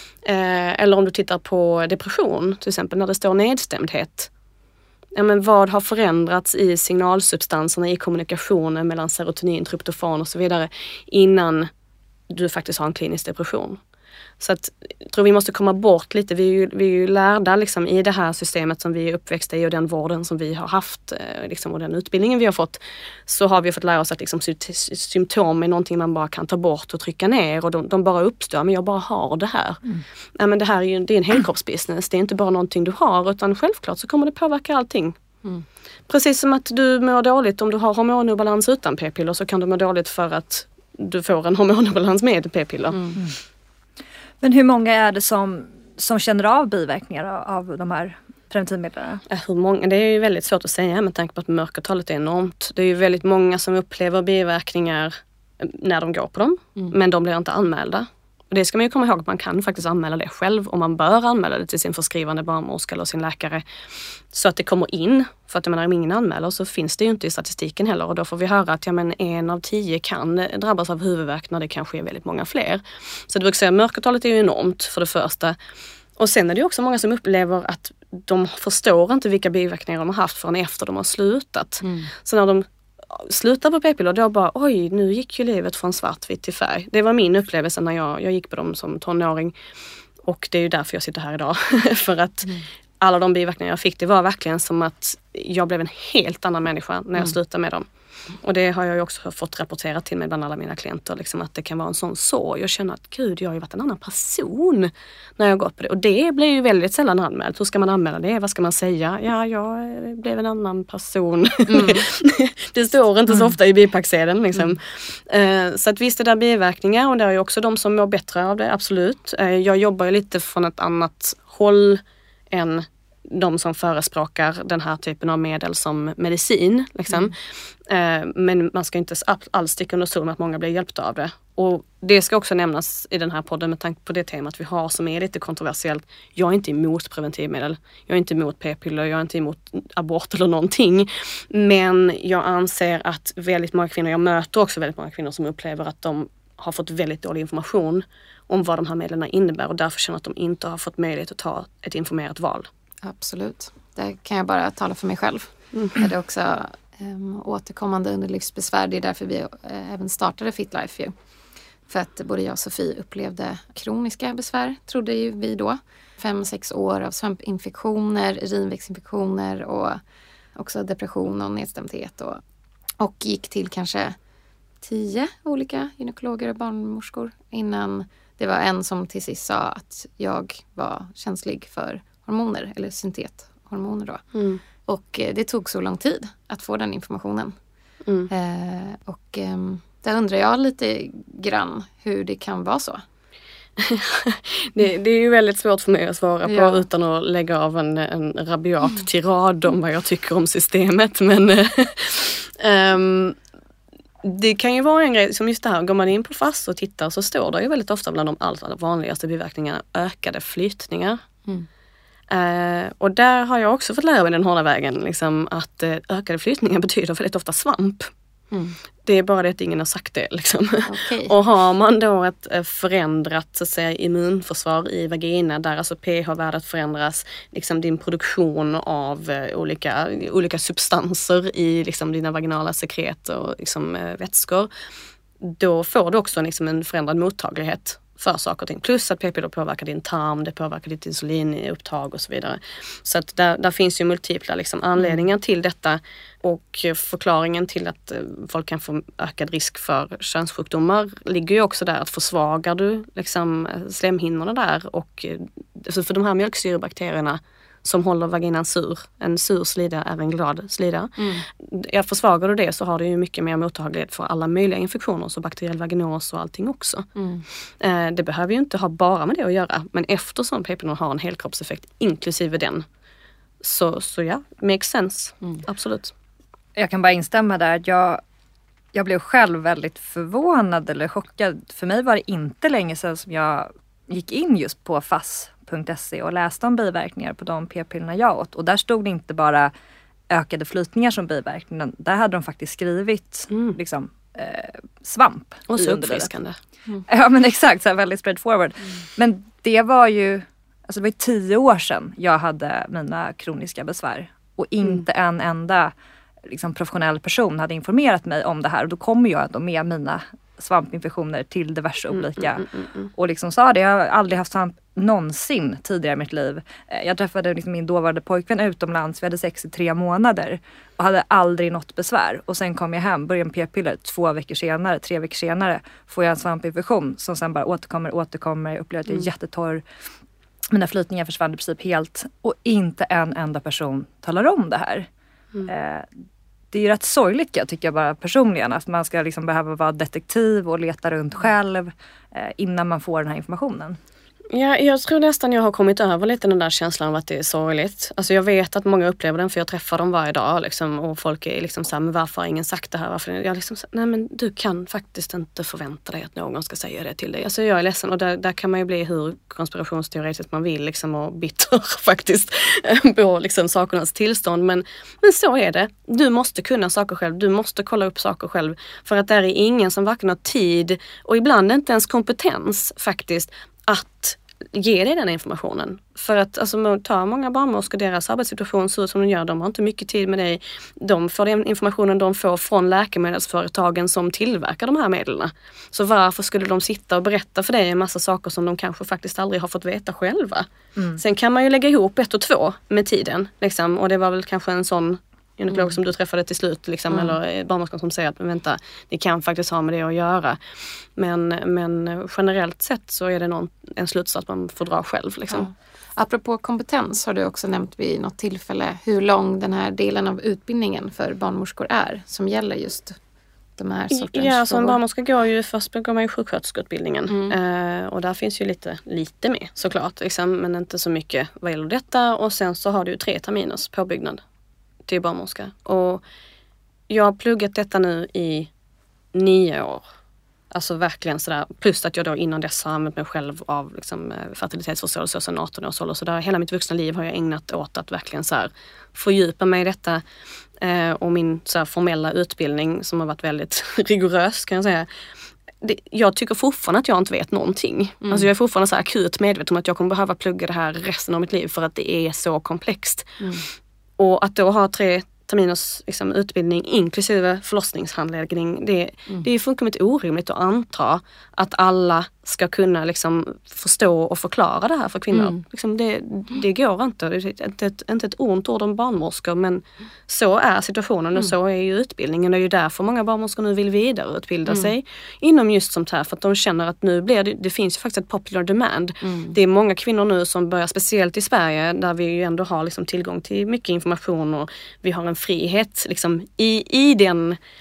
Eh, eller om du tittar på depression, till exempel när det står nedstämdhet. Ja, men vad har förändrats i signalsubstanserna i kommunikationen mellan serotonin, tryptofan och så vidare innan du faktiskt har en klinisk depression. Så att, jag tror vi måste komma bort lite. Vi är ju, vi är ju lärda liksom, i det här systemet som vi är uppväxta i och den vården som vi har haft eh, liksom, och den utbildningen vi har fått. Så har vi fått lära oss att liksom, symptom är någonting man bara kan ta bort och trycka ner och de, de bara uppstår. Men jag bara har det här. Mm. Ja, men det här är ju det är en helkroppsbusiness. Det är inte bara någonting du har utan självklart så kommer det påverka allting. Mm. Precis som att du mår dåligt om du har hormonobalans utan p-piller så kan du må dåligt för att du får en hormonobalans med p-piller. Mm. Men hur många är det som, som känner av biverkningar av de här preventivmedlen? Hur många? Det är ju väldigt svårt att säga med tanke på att mörkertalet är enormt. Det är ju väldigt många som upplever biverkningar när de går på dem, mm. men de blir inte anmälda. Och det ska man ju komma ihåg att man kan faktiskt anmäla det själv och man bör anmäla det till sin förskrivande barnmorska eller sin läkare. Så att det kommer in. För att jag menar, om ingen anmäler så finns det ju inte i statistiken heller och då får vi höra att ja, men en av tio kan drabbas av huvudvärk när det kanske är väldigt många fler. Så det brukar säga mörkertalet är ju enormt för det första. Och sen är det också många som upplever att de förstår inte vilka biverkningar de har haft förrän efter de har slutat. Mm. Så när de slutar på p-piller då bara oj, nu gick ju livet från svartvitt till färg. Det var min upplevelse när jag, jag gick på dem som tonåring. Och det är ju därför jag sitter här idag. För att mm. alla de biverkningar jag fick, det var verkligen som att jag blev en helt annan människa när jag mm. slutade med dem. Och det har jag ju också fått rapporterat till mig bland alla mina klienter. Liksom att det kan vara en sån sorg. Jag känner att gud, jag har ju varit en annan person när jag gått på det. Och det blir ju väldigt sällan anmält. Hur ska man anmäla det? Vad ska man säga? Ja, jag blev en annan person. Mm. det står inte så mm. ofta i bipacksedeln. Liksom. Mm. Så att visst det där biverkningar och det är ju också de som mår bättre av det, absolut. Eh, jag jobbar ju lite från ett annat håll än de som förespråkar den här typen av medel som medicin. Liksom. Mm. Men man ska inte alls sticka under stol med att många blir hjälpta av det. Och det ska också nämnas i den här podden med tanke på det temat vi har som är lite kontroversiellt. Jag är inte emot preventivmedel. Jag är inte emot p-piller, jag är inte emot abort eller någonting. Men jag anser att väldigt många kvinnor, jag möter också väldigt många kvinnor som upplever att de har fått väldigt dålig information om vad de här medlen innebär och därför känner att de inte har fått möjlighet att ta ett informerat val. Absolut. Det kan jag bara tala för mig själv. Mm. Det är också um, återkommande underlivsbesvär. Det är därför vi uh, även startade Fitlife ju. För att både jag och Sofie upplevde kroniska besvär, trodde ju vi då. Fem, sex år av svampinfektioner, urinvägsinfektioner och också depression och nedstämdhet. Och, och gick till kanske tio olika gynekologer och barnmorskor innan det var en som till sist sa att jag var känslig för hormoner eller syntethormoner då. Mm. Och eh, det tog så lång tid att få den informationen. Mm. Eh, och eh, där undrar jag lite grann hur det kan vara så. det, det, är ju väldigt svårt för mig att svara på ja. utan att lägga av en, en rabiat mm. tirad om vad jag tycker om systemet. Men um, det kan ju vara en grej, som just det här, går man in på FASS och tittar så står det ju väldigt ofta bland de allra vanligaste biverkningarna ökade flytningar. Mm. Eh, och där har jag också fått lära mig den hårda vägen liksom, att eh, ökade flytningar betyder väldigt ofta svamp. Mm. Det är bara det att ingen har sagt det. Liksom. Okej. Och har man då ett eh, förändrat så att säga, immunförsvar i vagina där alltså pH-värdet förändras, liksom din produktion av eh, olika, olika substanser i liksom, dina vaginala sekret och liksom, eh, vätskor. Då får du också liksom, en förändrad mottaglighet för saker och ting. Plus att p-piller påverkar din tarm, det påverkar ditt insulinupptag och så vidare. Så att där, där finns ju multipla liksom anledningar till detta och förklaringen till att eh, folk kan få ökad risk för könssjukdomar ligger ju också där att försvagar du liksom slemhinnorna där och eh, alltså för de här mjölksyrebakterierna som håller vaginan sur. En sur slida är en glad slida. Mm. Ja, försvagar du det så har du ju mycket mer mottaglighet för alla möjliga infektioner, så bakteriell vaginos och allting också. Mm. Eh, det behöver ju inte ha bara med det att göra, men eftersom p-pillren har en helkroppseffekt inklusive den, så, så ja, makes sense. Mm. Absolut. Jag kan bara instämma där. Jag, jag blev själv väldigt förvånad eller chockad. För mig var det inte länge sedan som jag gick in just på fass.se och läste om biverkningar på de p-pillerna jag åt. Och där stod det inte bara ökade flytningar som biverkningar. Där hade de faktiskt skrivit Mm. liksom, eh, svamp Och så uppfriskande. Ja men exakt, så här väldigt straightforward. Men det var ju, alltså det var tio år sedan jag hade mina kroniska besvär. Och inte en enda liksom, professionell person hade informerat mig om det här. Och då kommer jag då med mina svampinfektioner till diverse olika. Mm, mm, mm. Och liksom sa det, jag har aldrig haft svamp någonsin tidigare i mitt liv. Eh, Jag träffade liksom min dåvarande pojkvän utomlands, vi hade sex i tre månader och hade aldrig något besvär. Och sen kom jag hem, började med p-piller, två veckor senare, tre veckor senare får jag en svampinfektion som sen bara återkommer, återkommer, jag upplever att jag är jättetorr. Mina flytningar försvann i princip helt och inte en enda person talar om det här. Eh, det är ju rätt sorgligt jag tycker jag bara personligen att man ska liksom behöva vara detektiv och leta runt själv eh, innan man får den här informationen. Ja, jag tror nästan jag har kommit över lite den där känslan av att det är sorgligt. Alltså jag vet att många upplever den för jag träffar dem varje dag liksom, och folk är liksom såhär, men varför har ingen sagt det här? Varför? Jag liksom, nej men du kan faktiskt inte förvänta dig att någon ska säga det till dig. Alltså jag är ledsen och där, där kan man ju bli hur konspirationsteoretisk man vill liksom, och bitter faktiskt eh, på liksom, sakernas tillstånd. Men, men så är det. Du måste kunna saker själv. Du måste kolla upp saker själv. För att där är ingen som varken har tid och ibland inte ens kompetens faktiskt att ge dig den informationen. För att alltså, ta många barnmorskor, deras arbetssituation ser ut som den gör. De har inte mycket tid med dig. De får den informationen de får från läkemedelsföretagen som tillverkar de här medlen. Så varför skulle de sitta och berätta för dig en massa saker som de kanske faktiskt aldrig har fått veta själva? Sen kan man ju lägga ihop ett och två med tiden. Liksom. Och det var väl kanske en sån gynekolog som du träffade till slut liksom, eller eh, barnmorskan som säger att men vänta, det kan faktiskt ha med det att göra. Men, men generellt sett så är det någon, en slutsats man får dra själv. Liksom. Ja. Apropå kompetens har du också nämnt vid något tillfälle hur lång den här delen av utbildningen för barnmorskor är som gäller just de här sortens Ja, som barnmorska går ju först går man ju sjuksköterskeutbildningen Mm. eh, och där finns ju lite, lite med såklart, liksom, men inte så mycket vad gäller detta och sen så har du ju tre terminers påbyggnad till barnmorska. Och jag har pluggat detta nu i nio år. Alltså verkligen sådär, plus att jag då innan dess har använt mig själv av liksom, eh, fertilitetsförståelse sedan 18 års ålder. Så där, hela mitt vuxna liv har jag ägnat åt att verkligen så här, fördjupa mig i detta. Eh, och min så här, formella utbildning som har varit väldigt rigorös kan jag säga. Det, jag tycker fortfarande att jag inte vet någonting. Alltså jag är fortfarande så här akut medveten om att jag kommer behöva plugga det här resten av mitt liv för att det är så komplext. Och att då ha tre terminers liksom, utbildning inklusive förlossningshandledning. Det, det är fullkomligt orimligt att anta att alla ska kunna liksom, förstå och förklara det här för kvinnor. Liksom, det, det går inte. Det är inte ett, inte ett ont ord om barnmorskor men så är situationen och så är ju utbildningen. Det är ju därför många barnmorskor nu vill vidareutbilda sig inom just sånt här för att de känner att nu blir det, det finns ju faktiskt ett popular demand. Det är många kvinnor nu som börjar, speciellt i Sverige där vi ju ändå har liksom tillgång till mycket information och vi har en frihet liksom i, i den